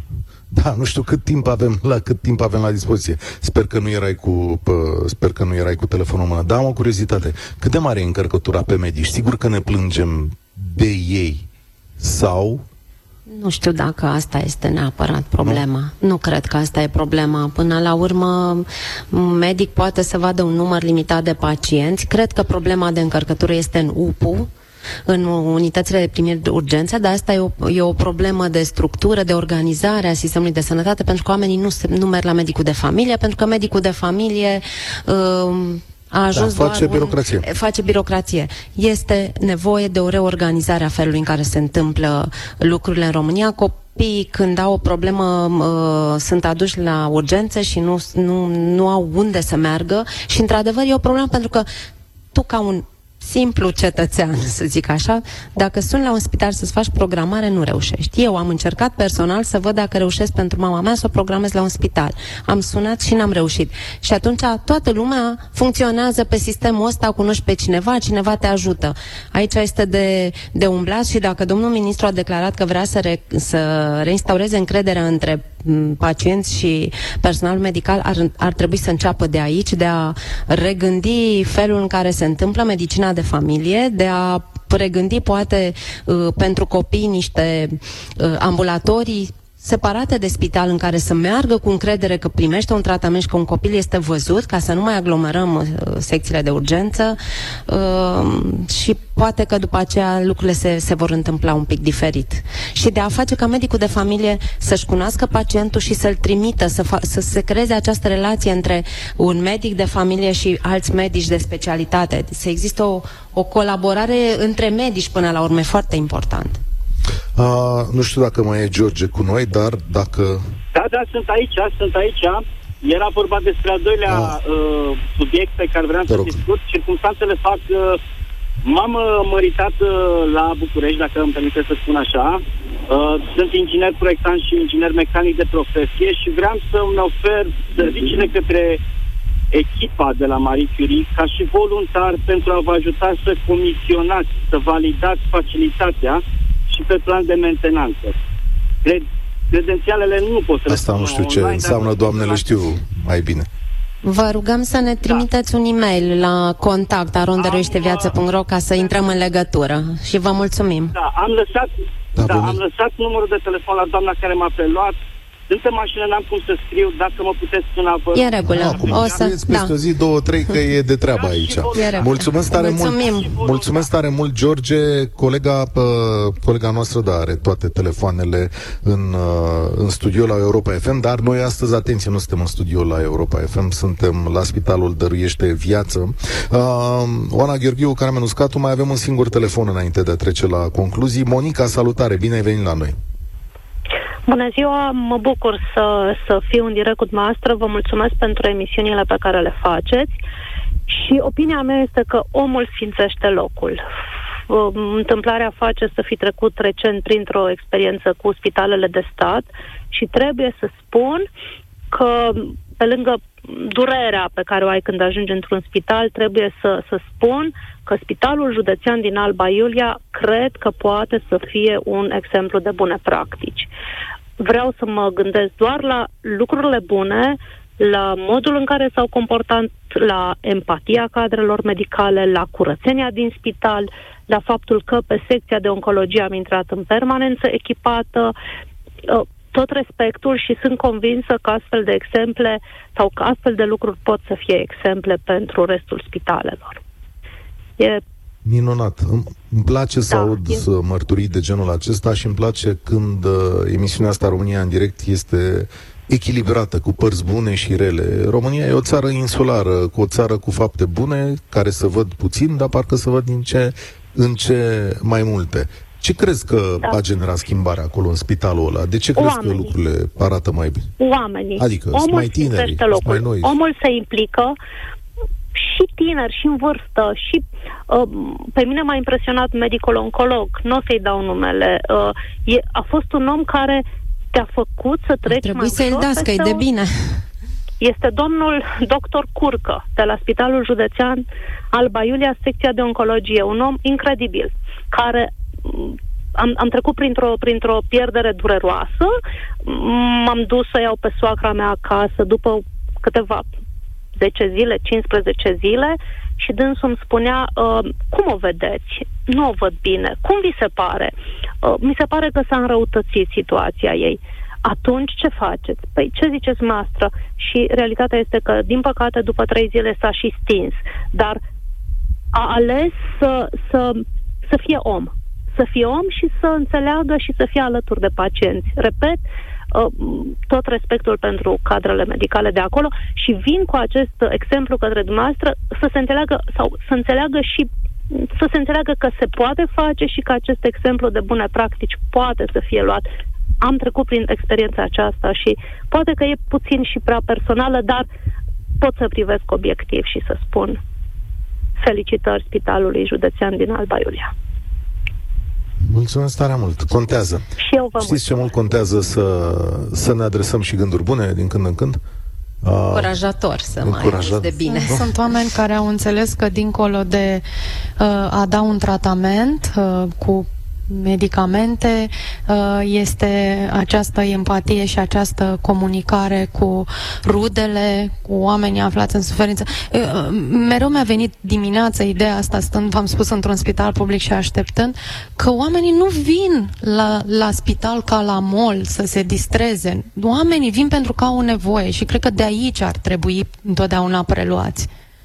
Da, nu știu cât timp avem la cât timp avem la dispoziție. Sper că nu erai cu pă, sper că nu erai cu telefonul în mână. Da, am o curiozitate. Cât de mare e încărcătura pe medici? Sigur că ne plângem de ei sau nu știu dacă asta este neapărat problema. Nu? nu cred că asta e problema. Până la urmă, un medic poate să vadă un număr limitat de pacienți. Cred că problema de încărcătură este în UPU, în unitățile de primiri de urgență, dar asta e o, e o problemă de structură, de organizare a sistemului de sănătate, pentru că oamenii nu, se, nu merg la medicul de familie, pentru că medicul de familie uh, a ajuns da, face doar birocrație. Un, face birocrație. Este nevoie de o reorganizare a felului în care se întâmplă lucrurile în România. Copiii, când au o problemă, uh, sunt aduși la urgențe și nu, nu, nu au unde să meargă și, într-adevăr, e o problemă pentru că tu, ca un simplu cetățean, să zic așa, dacă sunt la un spital să-ți faci programare, nu reușești. Eu am încercat personal să văd dacă reușesc pentru mama mea să o programez la un spital. Am sunat și n-am reușit. Și atunci toată lumea funcționează pe sistemul ăsta, cunoști pe cineva, cineva te ajută. Aici este de, de umblat și dacă domnul ministru a declarat că vrea să, re, să reinstaureze încrederea între pacienți și personal medical ar, ar trebui să înceapă de aici, de a regândi felul în care se întâmplă medicina de familie, de a regândi poate uh, pentru copii niște uh, ambulatorii separate de spital în care să meargă cu încredere că primește un tratament și că un copil este văzut, ca să nu mai aglomerăm uh, secțiile de urgență uh, și poate că după aceea lucrurile se, se vor întâmpla un pic diferit. Și de a face ca medicul de familie să-și cunoască pacientul și să-l trimită, să, fa- să se creeze această relație între un medic de familie și alți medici de specialitate. Să există o, o colaborare între medici până la urmă, foarte important. Uh, nu știu dacă mai e George cu noi, dar dacă... Da, da, sunt aici, sunt aici. Era vorba despre al doilea ah. uh, subiect pe care vreau să discut. Circumstanțele fac... Uh, m-am uh, măritat uh, la București, dacă îmi permite să spun așa. Uh, sunt inginer proiectant și inginer mecanic de profesie și vreau să-mi ofer serviciile către echipa de la Marie Curie ca și voluntar pentru a vă ajuta să comisionați, să validați facilitatea și pe plan de mentenanță. Cred, credențialele nu pot să Asta nu știu ce înseamnă, doamnele știu mai bine. Vă rugăm să ne trimiteți da. un e-mail la contact arondereșteviață.ro ca să intrăm în legătură și vă mulțumim. Da, am lăsat, da, da, am lăsat numărul de telefon la doamna care m-a preluat sunt în mașină, n-am cum să scriu, dacă mă puteți suna, vă... E regulă. Acum, o să... peste da. zi, două, trei, că e de treabă da, aici. Mulțumesc tare Mulțumim. mult. Mulțumesc tare mult, George. Colega, pă, colega noastră, da, are toate telefoanele în, uh, în studio la Europa FM, dar noi astăzi, atenție, nu suntem în studio la Europa FM, suntem la Spitalul Dăruiește Viață. Uh, Oana Gheorghiu, care mi-a nuscat, mai avem un singur telefon înainte de a trece la concluzii. Monica, salutare, bine ai venit la noi. Bună ziua, mă bucur să, să fiu în direct cu dumneavoastră. Vă mulțumesc pentru emisiunile pe care le faceți. Și opinia mea este că omul sfințește locul. Întâmplarea face să fi trecut recent printr-o experiență cu spitalele de stat și trebuie să spun că pe lângă durerea pe care o ai când ajungi într-un spital, trebuie să, să spun că Spitalul Județean din Alba Iulia cred că poate să fie un exemplu de bune practici vreau să mă gândesc doar la lucrurile bune, la modul în care s-au comportat, la empatia cadrelor medicale, la curățenia din spital, la faptul că pe secția de oncologie am intrat în permanență echipată, ă, tot respectul și sunt convinsă că astfel de exemple sau că astfel de lucruri pot să fie exemple pentru restul spitalelor. E Minunat. Îmi place să da, aud e... mărturii de genul acesta și îmi place când uh, emisiunea asta România în direct este echilibrată, cu părți bune și rele. România e o țară insulară, cu o țară cu fapte bune, care să văd puțin, dar parcă să văd din ce în ce mai multe. Ce crezi că da. a generat schimbarea acolo în spitalul ăla? De ce crezi Oamenii. că lucrurile arată mai bine? Oamenii. Adică Omul mai tineri, mai noi. Omul se implică, și tineri, și în vârstă, și uh, pe mine m-a impresionat medicul oncolog, nu o să-i dau numele, uh, e, a fost un om care te-a făcut să treci Trebuie mai să-i dați, că e de bine. Este domnul doctor Curcă, de la Spitalul Județean Alba Iulia, secția de oncologie, un om incredibil, care mm, am, am trecut printr-o, printr-o pierdere dureroasă, m-am dus să iau pe soacra mea acasă după câteva 10 zile, 15 zile și dânsul îmi spunea, uh, cum o vedeți? Nu o văd bine. Cum vi se pare? Uh, mi se pare că s-a înrăutățit situația ei. Atunci ce faceți? Păi ce ziceți noastră? Și realitatea este că, din păcate, după trei zile s-a și stins. Dar a ales să, să, să fie om. Să fie om și să înțeleagă și să fie alături de pacienți. Repet, Uh, tot respectul pentru cadrele medicale de acolo și vin cu acest exemplu către dumneavoastră să se înțeleagă sau să înțeleagă și să se înțeleagă că se poate face și că acest exemplu de bune practici poate să fie luat. Am trecut prin experiența aceasta și poate că e puțin și prea personală, dar pot să privesc obiectiv și să spun felicitări Spitalului Județean din Alba Iulia. Mulțumesc tare mult. Contează. Și eu vă Știți ce mult contează să, să ne adresăm și gânduri bune din când în când? Încurajator să încurajat. mai de bine. Sunt oameni care au înțeles că dincolo de uh, a da un tratament uh, cu medicamente, uh, este această empatie și această comunicare cu rudele, cu oamenii aflați în suferință. Uh, mereu mi-a venit dimineața ideea asta, stând, v-am spus, într-un spital public și așteptând, că oamenii nu vin la, la spital ca la mol să se distreze. Oamenii vin pentru că au nevoie și cred că de aici ar trebui întotdeauna preluați